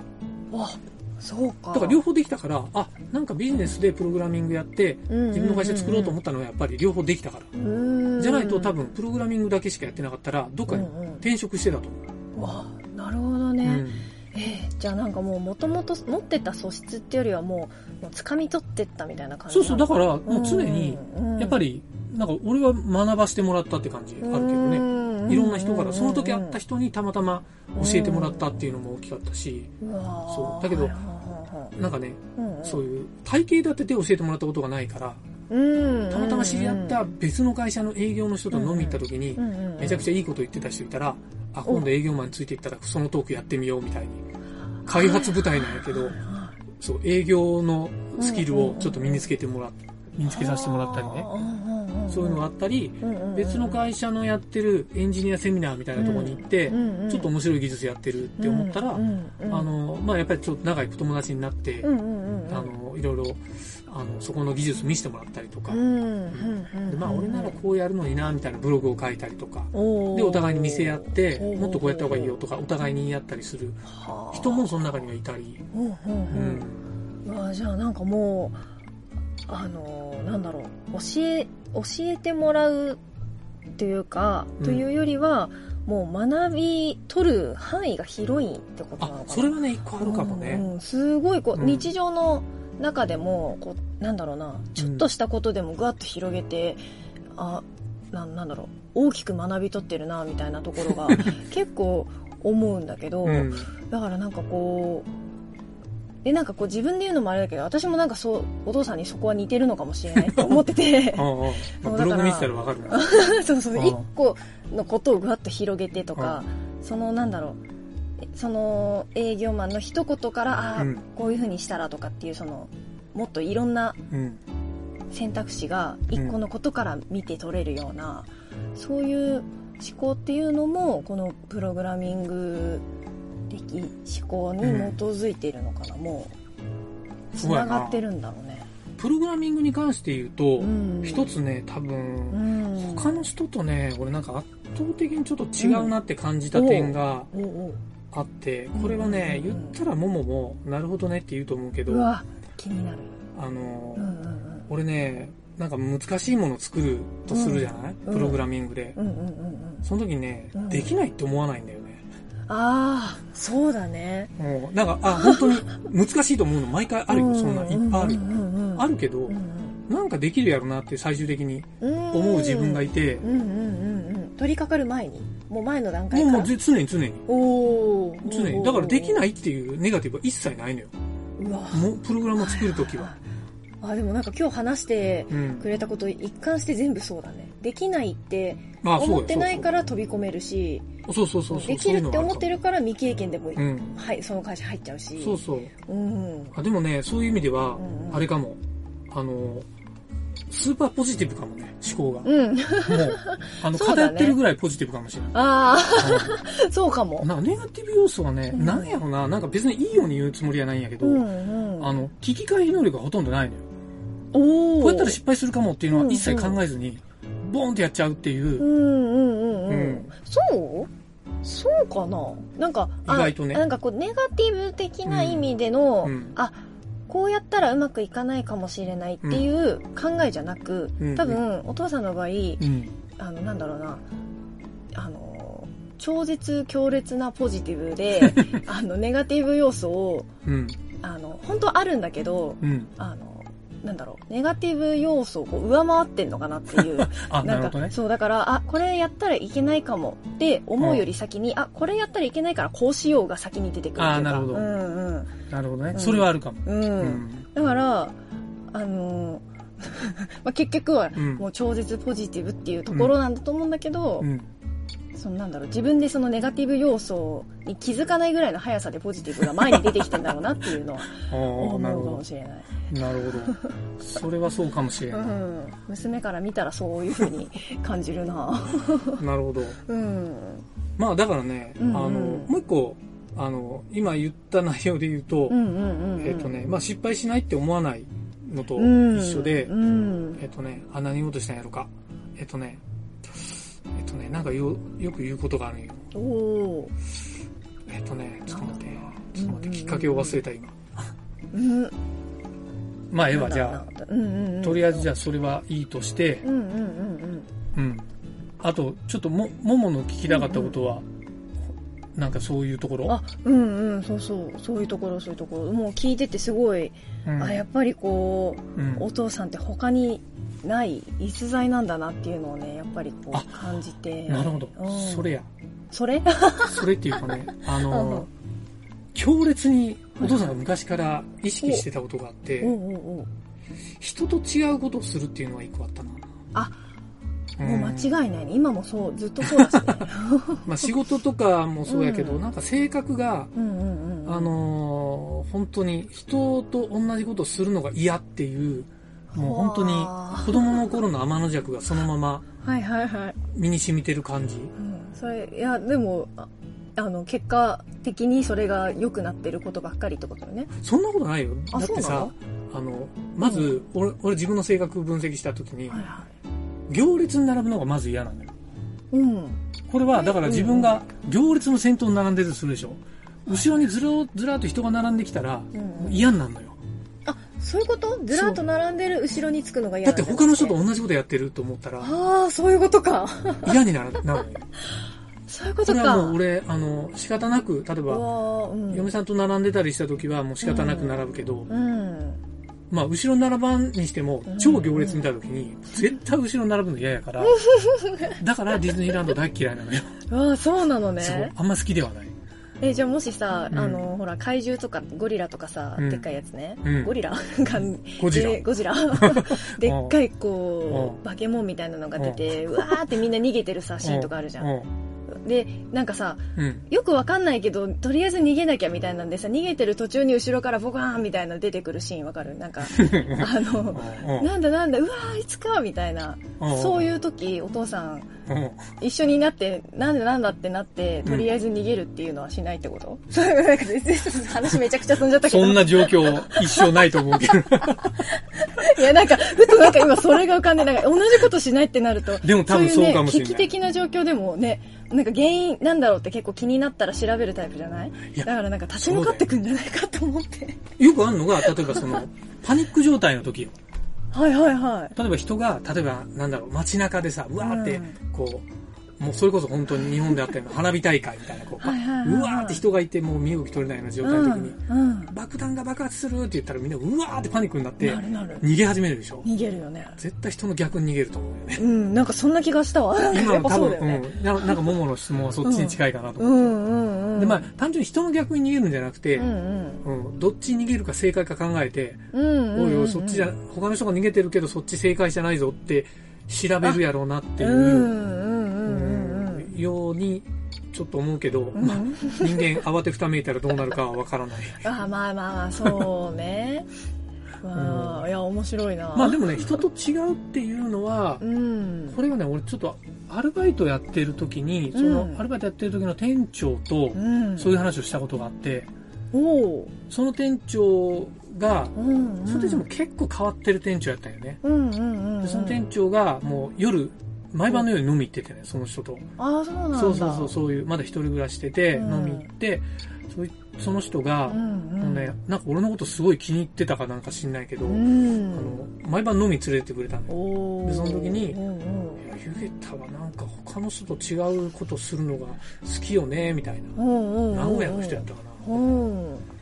あわそうかだから両方できたからあなんかビジネスでプログラミングやって自分の会社作ろうと思ったのはやっぱり両方できたからうんじゃないと多分プログラミングだけしかやってなかったらどっかうにんうん転職してたと思う、わあなるほどね、うんえーじゃあなんかもう元々持ってた素質っていうよりはもうもう掴み取ってったみたいな感じそうそうだかららもう常にやっぱりりなんか俺は学ばせてもらったって感じあるけどねねいろんな人からその時会った人にたまたま教えてもらったっていうのも大きかったしそうだけどなんかねそういう体系立てて教えてもらったことがないからたまたま知り合った別の会社の営業の人と飲み行った時にめちゃくちゃいいこと言ってた人いたらあ今度営業マンについていったらそのトークやってみようみたいに開発部隊なんやけどそう営業のスキルをちょっと身につけてもら身につけさせてもらったりねそういうのがあったり、別の会社のやってるエンジニアセミナーみたいなところに行って、ちょっと面白い技術やってるって思ったら、あの、まあ、やっぱりちょっと長い友達になって、あの、いろいろ、あの、そこの技術見せてもらったりとか、まあ、俺ならこうやるのにな、みたいなブログを書いたりとか、で、お互いに見せ合って、もっとこうやった方がいいよとか、お互いに言い合ったりする人もその中にはいたり、うん。あじゃあなんかもう、あのなんだろう教え教えてもらうというか、うん、というよりはもう学び取る範囲が広いってことなのかなそれはね一個あるかもね、うんうん、すごいこう、うん、日常の中でもこうなんだろうなちょっとしたことでもぐわっと広げて、うん、あななんだろう大きく学び取ってるなみたいなとこ ろが結構思うんだけど、だからなんかこうでなんかこう自分で言うのもあれだけど私もなんかそうお父さんにそこは似てるのかもしれない と思っててまあ、ブログ見てたらわかるなそうそう一個のことをぐわっと広げてとかそのなんだろうその営業マンの一言から、ああ、うん、こういうふうにしたらとかっていうそのもっといろんな選択肢が一個のことから見て取れるような、うん、そういう思考っていうのもこのプログラミング的思考に基づいているのかな、うん、もうつながってるんだろうねプログラミングに関して言うと、うん、一つね多分、うん、他の人とね俺なんか圧倒的にちょっと違うなって感じた点があって、これはね、言ったらもももなるほどねって言うと思うけど気になるあの、俺ねなんか難しいものを作るとするじゃない、プログラミングで、その時にね、できないって思わないんだよねああ、そうだね。もう、なんか、あ、本当に 難しいと思うの毎回あるよ、そんな、いっぱいあるよ。あるけど、なんかできるやろなって最終的に思う自分がいて。うんうんうんうん。取り掛かる前にもう前の段階からもうもう常に常に。お常に。だからできないっていうネガティブは一切ないのよ。うわもうプログラムを作るときは。あ、でもなんか今日話してくれたこと一貫して全部そうだね。できないって思ってないから飛び込めるし、そうそうそうできるって思ってるから未経験でも、はい、その会社入っちゃうし。そうそう。うん、あでもね、そういう意味では、あれかも、あの、スーパーポジティブかもね、思考が。うん。もう、 あの、偏ってるぐらいポジティブかもしれない。ああ、 そうかも。なネガティブ要素はね、なんやろな、なんか別にいいように言うつもりはないんやけど、あの、危機回避能力がほとんどないのよ。おこうやったら失敗するかもっていうのは一切考えずに、ボンってやっちゃうっていう。うんうんうんうん。そうそうかななんか、意外とね。なんかこう、ネガティブ的な意味での、うん、あ、こうやったらうまくいかないかもしれないっていう考えじゃなく、うん、多分、お父さんの場合、うん、あの、なんだろうな、あの、超絶強烈なポジティブ で、あの、ネガティブ要素を、うん、あの、本当あるんだけど、あの、なんだろう、ネガティブ要素を上回ってんのかなって いう。あ、なんか、ね、そう、だから、あ、これやったらいけないかもって思うより先に、うん、あ、これやったらいけないからこうしようが先に出てくるあ、なるほど。うんうん。なるほどね。それはあるかも。うん。だから、あ のまあ結局は、もう超絶ポジティブっていうところなんだと思うんだけど、うんうんそのなんだろう自分でそのネガティブ要素に気づかないぐらいの速さでポジティブが前に出てきてんだろうなっていう のは思うかもしれない、なるほどそれはそうかもしれない、うん娘から見たらそういうふうに感じるな なるほど、うん、まあだからね、あの、うん、もう一個あの今言った内容で言うとえっとね、まあ、失敗しないって思わないのと一緒で、うんうん、えっとねあ何事したんやろかえっとねえっとね、なんかよよく言うことがあるよ。おえっとね、ちょっと待って、ちょっと待って、きっかけを忘れた今。うん、まあ、ええわ、じゃあ、とりあえずじゃあそれはいいとして、うんうんうんうん。うん。あと、ちょっとも、ももの聞きたかったことは、うんうん、なんかそういうところあ、うんうん、そうそう、そういうところ、そういうところ。もう聞いててすごい、うん、あ、やっぱりこう、うん、お父さんって他にない逸材なんだなっていうのをねやっぱりこう感じてなるほど、うん、それやそれそれっていうか ねあの、強烈にお父さんが昔から意識してたことがあって、人と違うことをするっていうのは一個あったなあもう間違いないね今もそうずっとそうだし、ね、まあ仕事とかもそうやけど、うん、なんか性格が、あのー、本当に人と同じことをするのが嫌っていうもう本当に子供の頃の天の弱がそのままはいはいはい、身に染みてる感じ、うんそれいやでもあの結果的にそれが良くなってることばっかりってことよねそんなことないよだってさあのまず俺,うん、俺自分の性格分析した時に、はいはい、行列に並ぶのがまず嫌なのよ、うん、これはだから自分が行列の先頭に並んでるとするでしょ、うん、後ろにずらずらっと人が並んできたら、嫌になるのよあそういうことずらっと並んでる後ろにつくのが嫌だって他の人と同じことやってると思った らああそういうことか嫌になるなるのよそういうこと か。それはもう俺、あの、仕方なく、例えば、うん、嫁さんと並んでたりした時はもう仕方なく並ぶけど、うん、 まあ、後ろ並ばんにしても、超行列見た時に、絶対後ろ並ぶの嫌やから、だからディズニーランド大嫌いなの よ。、ああ、そうなのね。そうあんま好きではない。え、じゃあもしさ、うん、あの、ほら、怪獣とかゴリラとかさ、でっかいやつね。ゴリラ が、ゴジラ。ゴ ジラでっかい、こう、化け物みたいなのが出て、うわーってみんな逃げてるさ、シーンとかあるじゃん。でなんかさ、うん、よくわかんないけどとりあえず逃げなきゃみたいなんでさ逃げてる途中に後ろからボカーンみたいな出てくるシーンわかるなん かあのなんだなんだうわーいつかみたいなそういう時お父さん一緒になってなんだなんだってなってとりあえず逃げるっていうのはしないってこと、うん、なんか全然話めちゃくちゃ飛んじゃったけど そんな状況一生ないと思うけどいやなんかふとなんか今それが浮かんでなんか同じことしないってなるとでも多分そうかもしれな危い機的な状況でもねなんか原因なんだろうって結構気になったら調べるタイプじゃないだからなんか立ち向かってくんじゃないかと思って。よくあるのが、例えばその、パニック状態の時よ。。はいはいはい例えば人が、例えばなんだろう、街中でさ、うわーって、こう、もうそれこそ本当に日本であったような花火大会みたいな、こう、うわーって人がいて、もう身動き取れないような状態の時に、爆弾が爆発するって言ったらみんなうわーってパニックになって、逃げ始めるでしょ。逃げるよね。絶対人の逆に逃げると思うよね。うん、なんかそんな気がしたわ。今の多分、うん、なんか桃の質問はそっちに近いかなと思って。で、まあ単純に人の逆に逃げるんじゃなくて、うんどっちに逃げるか正解か考えて、おいおい、そっちじゃ、他の人が逃げてるけどそっち正解じゃないぞって調べるやろうなっていう、ように、ちょっと思うけど、まあ、人間慌てふためいたらどうなるかはわからないあまあまあそう ねまあ、いや面白いなまあでもね人と違うっていうのは、うん、これはね俺ちょっとアルバイトやってる時にその、アルバイトやってる時の店長と、そういう話をしたことがあって、うん、その店長が、うんうん、その店長も結構変わってる店長やったんよね、でその店長がもう夜毎晩のように飲み行っててね、その人と。ああ、そうなんだ。そうそうそう、そういう、まだ一人暮らしてて、うん、飲み行って、そその人が、うんうん、ね、なんか俺のことすごい気に入ってたかなんか知んないけど、うん、あの毎晩飲み連れてくれたのよ。で、その時に、うんうん、いや、ゆげたはなんか他の人と違うことするのが好きよね、みたいな。名古屋の人やったかな。うん